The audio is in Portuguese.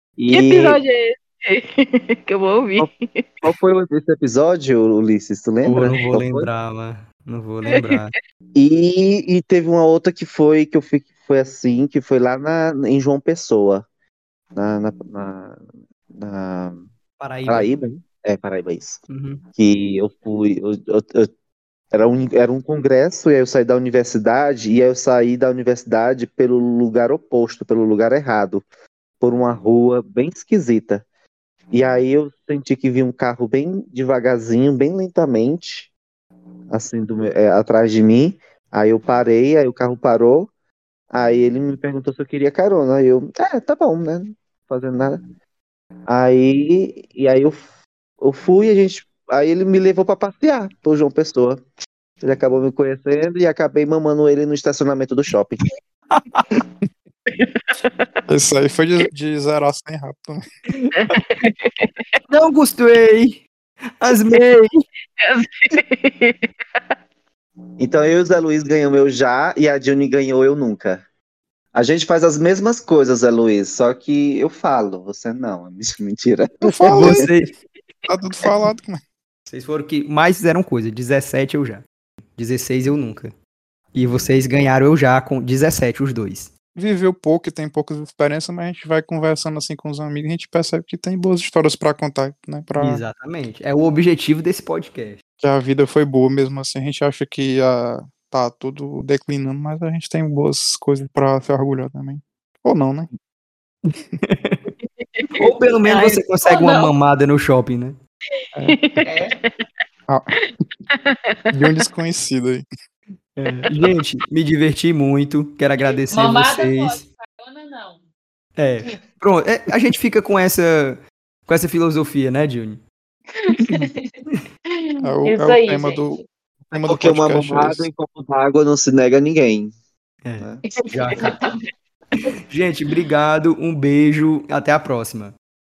E episódio é esse? que eu vou ouvir. qual foi o- esse episódio, Ulisses? Tu Pô, lembra? não vou Qual foi? lembrar, mano. Não vou lembrar. E, e teve uma outra que foi que eu fui que foi assim, que foi lá na, em João Pessoa, na, na, na, na Paraíba. Paraíba. né? É, Paraíba, isso. Uhum. Que eu fui. eu- eu- eu- era, um, era um congresso, e aí eu saí da universidade, e aí eu saí da universidade pelo lugar oposto, pelo lugar errado, por uma rua bem esquisita. E aí eu senti que vinha um carro bem devagarzinho, bem lentamente, assim, do meu- é, atrás de mim. Aí eu parei, aí o carro parou. Aí ele me perguntou se eu queria carona. Aí eu, é, tá bom, né? Não fazendo nada. Aí, e aí eu, eu fui, a gente, aí ele me levou pra passear por João Pessoa. Ele acabou me conhecendo e acabei mamando ele no estacionamento do shopping. Isso aí foi de, de zerar sem rápido. Não gostei! Asmei! Então eu e o Zé Luiz ganhamos eu já e a Dione ganhou eu nunca. A gente faz as mesmas coisas, Zé Luiz, só que eu falo, você não, é mentira. Não fala, hein? Vocês, tá tudo falado. como é? vocês foram que mais fizeram coisa. 17 eu já. 16 eu nunca. E vocês ganharam eu já com 17, os dois. Viveu pouco e tem poucas experiências, mas a gente vai conversando assim com os amigos e a gente percebe que tem boas histórias pra contar, né? Pra... Exatamente. É o objetivo desse podcast. que a vida foi boa mesmo assim. A gente acha que ah, tá tudo declinando, mas a gente tem boas coisas pra se orgulhar também. Ou não, né? Ou pelo menos Ai, você consegue ou uma não. mamada no shopping, né? É. De um desconhecido aí. Gente, me diverti muito. Quero agradecer Mamada vocês. pode, carona não. É. Pronto, é, a gente fica com essa com essa filosofia, né, Juni? É o, Isso é o aí, tema gente. do. o tema do Porque uma podcast é mamada esse. em copo d'água não se nega a ninguém. É. né? Já. gente, obrigado, um beijo, até a próxima.